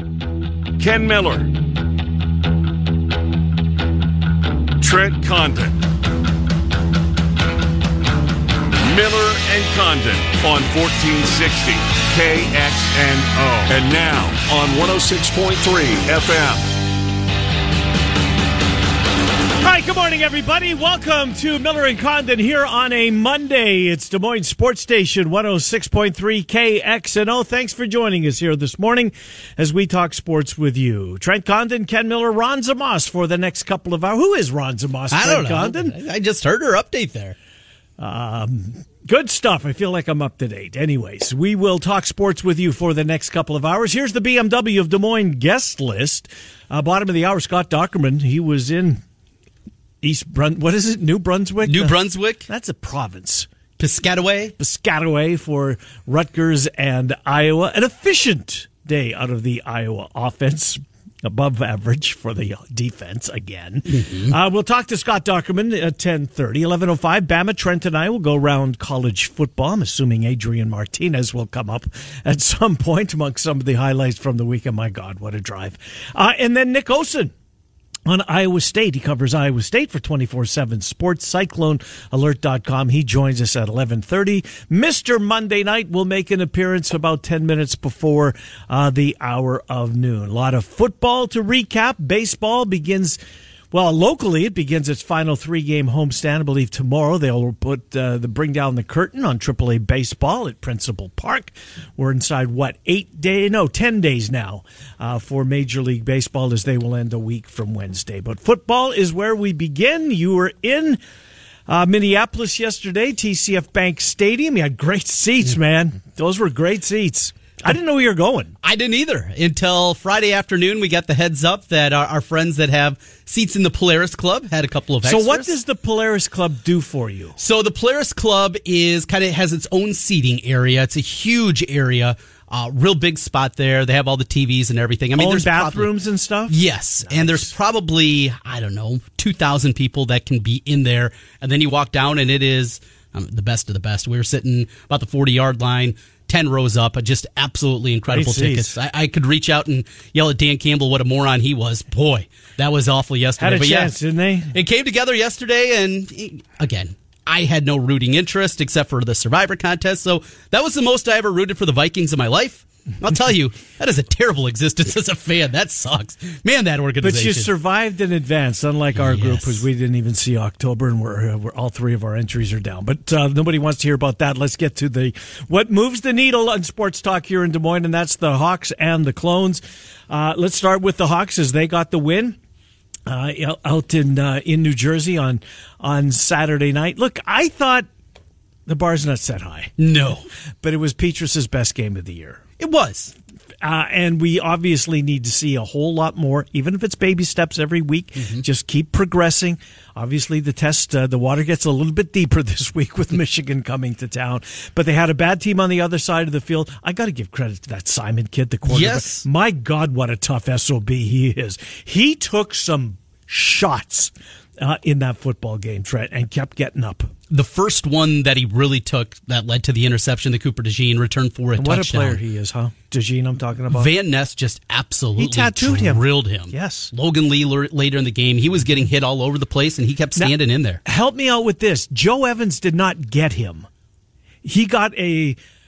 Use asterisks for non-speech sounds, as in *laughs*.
Ken Miller. Trent Condon. Miller and Condon on 1460 KXNO. And now on 106.3 FM. Hi, good morning, everybody. Welcome to Miller and Condon here on a Monday. It's Des Moines Sports Station 106.3 KXNO. Thanks for joining us here this morning as we talk sports with you. Trent Condon, Ken Miller, Ron Zamos for the next couple of hours. Who is Ron Zamos? I don't know. Condon? I just heard her update there. Good stuff. I feel like I'm up to date. Anyways, we will talk sports with you for the next couple of hours. Here's the BMW of Des Moines guest list. Uh, bottom of the hour, Scott Dochterman. He was in East Brun. What is it? New Brunswick. New Brunswick, That's a province. Piscataway. Piscataway for Rutgers and Iowa. An efficient day out of the Iowa offense. Above average for the defense again. Uh, we'll talk to Scott Dochterman at 1030. 1105, Bama, Trent, and I will go around college football. I'm assuming Adrian Martinez will come up at some point amongst some of the highlights from the weekend. My God, what a drive. Uh, and then Nick Olson on Iowa State. He covers Iowa State for 24-7 sports, cyclonealert.com. He joins us at 1130. Mr. Monday Night will make an appearance about 10 minutes before uh, the hour of noon. A lot of football to recap. Baseball begins well, locally, it begins its final three-game homestand. I believe tomorrow they'll put uh, the bring down the curtain on AAA baseball at Principal Park. We're inside what eight day? No, ten days now uh, for Major League Baseball, as they will end a week from Wednesday. But football is where we begin. You were in. Uh, Minneapolis yesterday, TCF Bank Stadium. You had great seats, man. Those were great seats. I didn't know where you were going. I didn't either until Friday afternoon. We got the heads up that our, our friends that have seats in the Polaris Club had a couple of extras. So, what does the Polaris Club do for you? So the Polaris Club is kind of has its own seating area. It's a huge area, uh, real big spot there. They have all the TVs and everything. I mean, Own there's probably- bathrooms and stuff. Yes, and there's probably I don't know two thousand people that can be in there, and then you walk down and it is um, the best of the best. We were sitting about the forty yard line. 10 rows up, uh, just absolutely incredible Great tickets. I, I could reach out and yell at Dan Campbell what a moron he was. Boy, that was awful yesterday. Had a but chance, yeah, didn't they? It came together yesterday, and again, I had no rooting interest except for the Survivor contest. So that was the most I ever rooted for the Vikings in my life. *laughs* I'll tell you, that is a terrible existence as a fan. That sucks. Man, that organization. But you survived in advance, unlike our group, because we didn't even see October, and we're, uh, we're all three of our entries are down. But uh, nobody wants to hear about that. Let's get to the what moves the needle on sports talk here in Des Moines, and that's the Hawks and the Clones. Uh, let's start with the Hawks as they got the win. Uh, out in uh, in New Jersey on on Saturday night. Look, I thought the bar's not set high, no, but it was Petras's best game of the year. It was. Uh, and we obviously need to see a whole lot more, even if it's baby steps every week. Just keep progressing. Obviously, the test, uh, the water gets a little bit deeper *laughs* this week with Michigan coming to town. But they had a bad team on the other side of the field. I got to give credit to that Simon kid, the quarterback. Yes. My God, what a tough SOB he is. He took some shots uh, in that football game, Trent, and kept getting up. The first one that he really took that led to the interception that Cooper DeJean returned for a And what a player he is, huh? DeJean, I'm talking about. Van Ness just absolutely He tattooed him. drilled him. Yes. Logan Lee l- later in the game, he was getting hit all over the place, and he kept Now- standing in there. Help me out with this. Joe Evans did not get him. He got a